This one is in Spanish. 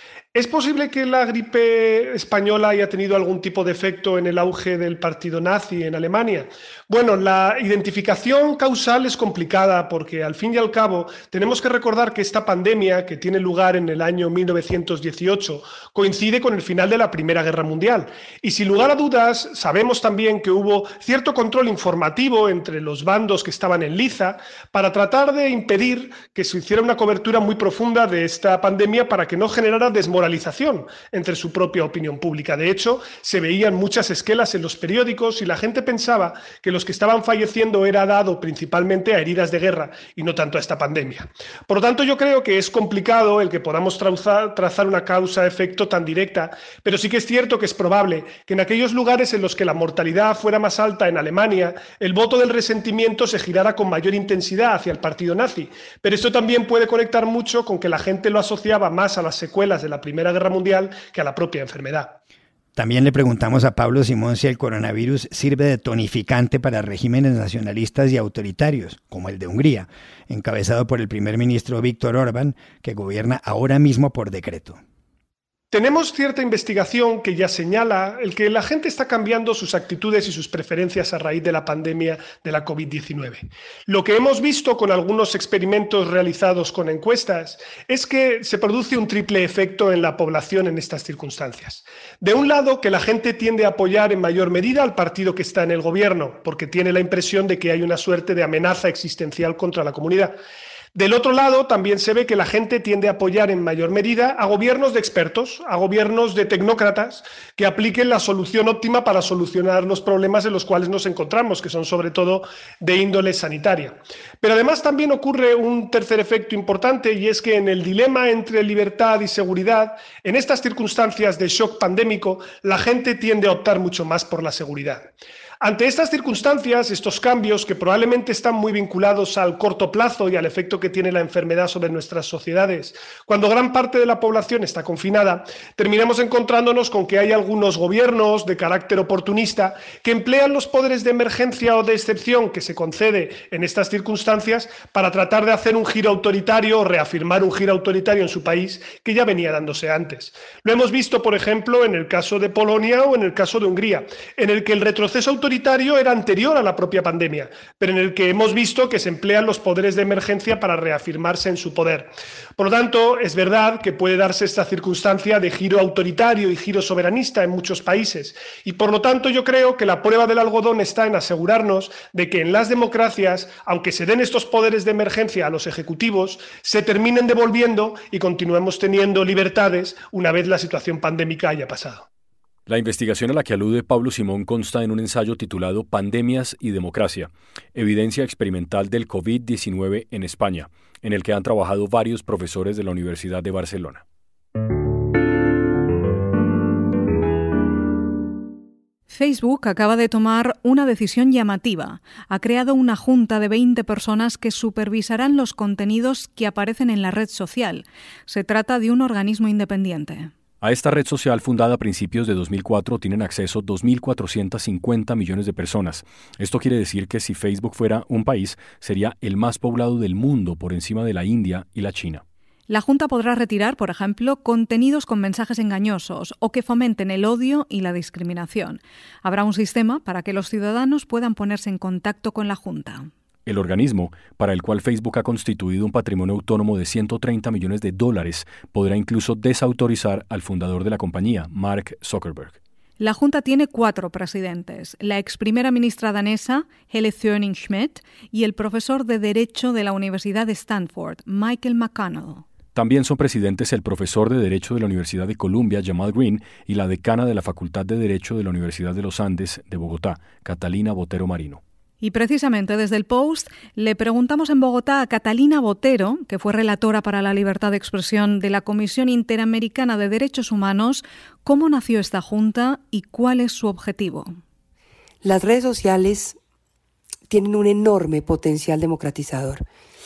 ¿Es posible que la gripe española haya tenido algún tipo de efecto en el auge del partido nazi en Alemania? Bueno, la identificación causal es complicada porque al fin y al cabo tenemos que recordar que esta pandemia, que tiene lugar en el año 1918, coincide con el final de la Primera Guerra Mundial. Y sin lugar a dudas, sabemos también que hubo cierto control informativo entre los bandos que estaban en liza para tratar de impedir que se hiciera una cobertura muy profunda de esta pandemia para que no generara desmoralización entre su propia opinión pública. De hecho, se veían muchas esquelas en los periódicos y la gente pensaba que los que estaban falleciendo era dado principalmente a heridas de guerra y no tanto a esta pandemia. Por lo tanto, yo creo que es complicado el que podamos trazar una causa-efecto tan directa, pero sí que es cierto que es probable que en aquellos lugares en los que la mortalidad fuera más alta en Alemania, el voto del resentimiento se girara con mayor intensidad hacia el partido nazi. Pero esto también puede conectar mucho con que la gente lo asociaba más a las secuelas de la Primera Guerra Mundial que a la propia enfermedad. También le preguntamos a Pablo Simón si el coronavirus sirve de tonificante para regímenes nacionalistas y autoritarios, como el de Hungría, encabezado por el primer ministro Víctor Orbán, que gobierna ahora mismo por decreto. Tenemos cierta investigación que ya señala el que la gente está cambiando sus actitudes y sus preferencias a raíz de la pandemia de la COVID-19. Lo que hemos visto con algunos experimentos realizados con encuestas es que se produce un triple efecto en la población en estas circunstancias. De un lado, que la gente tiende a apoyar en mayor medida al partido que está en el gobierno, porque tiene la impresión de que hay una suerte de amenaza existencial contra la comunidad. Del otro lado, también se ve que la gente tiende a apoyar en mayor medida a gobiernos de expertos, a gobiernos de tecnócratas que apliquen la solución óptima para solucionar los problemas en los cuales nos encontramos, que son sobre todo de índole sanitaria. Pero además también ocurre un tercer efecto importante y es que en el dilema entre libertad y seguridad, en estas circunstancias de shock pandémico, la gente tiende a optar mucho más por la seguridad. Ante estas circunstancias, estos cambios que probablemente están muy vinculados al corto plazo y al efecto que tiene la enfermedad sobre nuestras sociedades, cuando gran parte de la población está confinada, terminamos encontrándonos con que hay algunos gobiernos de carácter oportunista que emplean los poderes de emergencia o de excepción que se concede en estas circunstancias para tratar de hacer un giro autoritario o reafirmar un giro autoritario en su país que ya venía dándose antes. Lo hemos visto, por ejemplo, en el caso de Polonia o en el caso de Hungría, en el que el retroceso autoritario era anterior a la propia pandemia, pero en el que hemos visto que se emplean los poderes de emergencia para reafirmarse en su poder. Por lo tanto, es verdad que puede darse esta circunstancia de giro autoritario y giro soberanista en muchos países. Y por lo tanto, yo creo que la prueba del algodón está en asegurarnos de que en las democracias, aunque se den estos poderes de emergencia a los ejecutivos, se terminen devolviendo y continuemos teniendo libertades una vez la situación pandémica haya pasado. La investigación a la que alude Pablo Simón consta en un ensayo titulado Pandemias y Democracia, evidencia experimental del COVID-19 en España, en el que han trabajado varios profesores de la Universidad de Barcelona. Facebook acaba de tomar una decisión llamativa. Ha creado una junta de 20 personas que supervisarán los contenidos que aparecen en la red social. Se trata de un organismo independiente. A esta red social fundada a principios de 2004 tienen acceso 2.450 millones de personas. Esto quiere decir que si Facebook fuera un país, sería el más poblado del mundo por encima de la India y la China. La Junta podrá retirar, por ejemplo, contenidos con mensajes engañosos o que fomenten el odio y la discriminación. Habrá un sistema para que los ciudadanos puedan ponerse en contacto con la Junta. El organismo, para el cual Facebook ha constituido un patrimonio autónomo de 130 millones de dólares, podrá incluso desautorizar al fundador de la compañía, Mark Zuckerberg. La Junta tiene cuatro presidentes, la ex primera ministra danesa, Hele Thorning-Schmidt, y el profesor de Derecho de la Universidad de Stanford, Michael McConnell. También son presidentes el profesor de Derecho de la Universidad de Columbia, Jamal Green, y la decana de la Facultad de Derecho de la Universidad de los Andes de Bogotá, Catalina Botero Marino. Y precisamente desde el Post le preguntamos en Bogotá a Catalina Botero, que fue relatora para la libertad de expresión de la Comisión Interamericana de Derechos Humanos, cómo nació esta junta y cuál es su objetivo. Las redes sociales tienen un enorme potencial democratizador.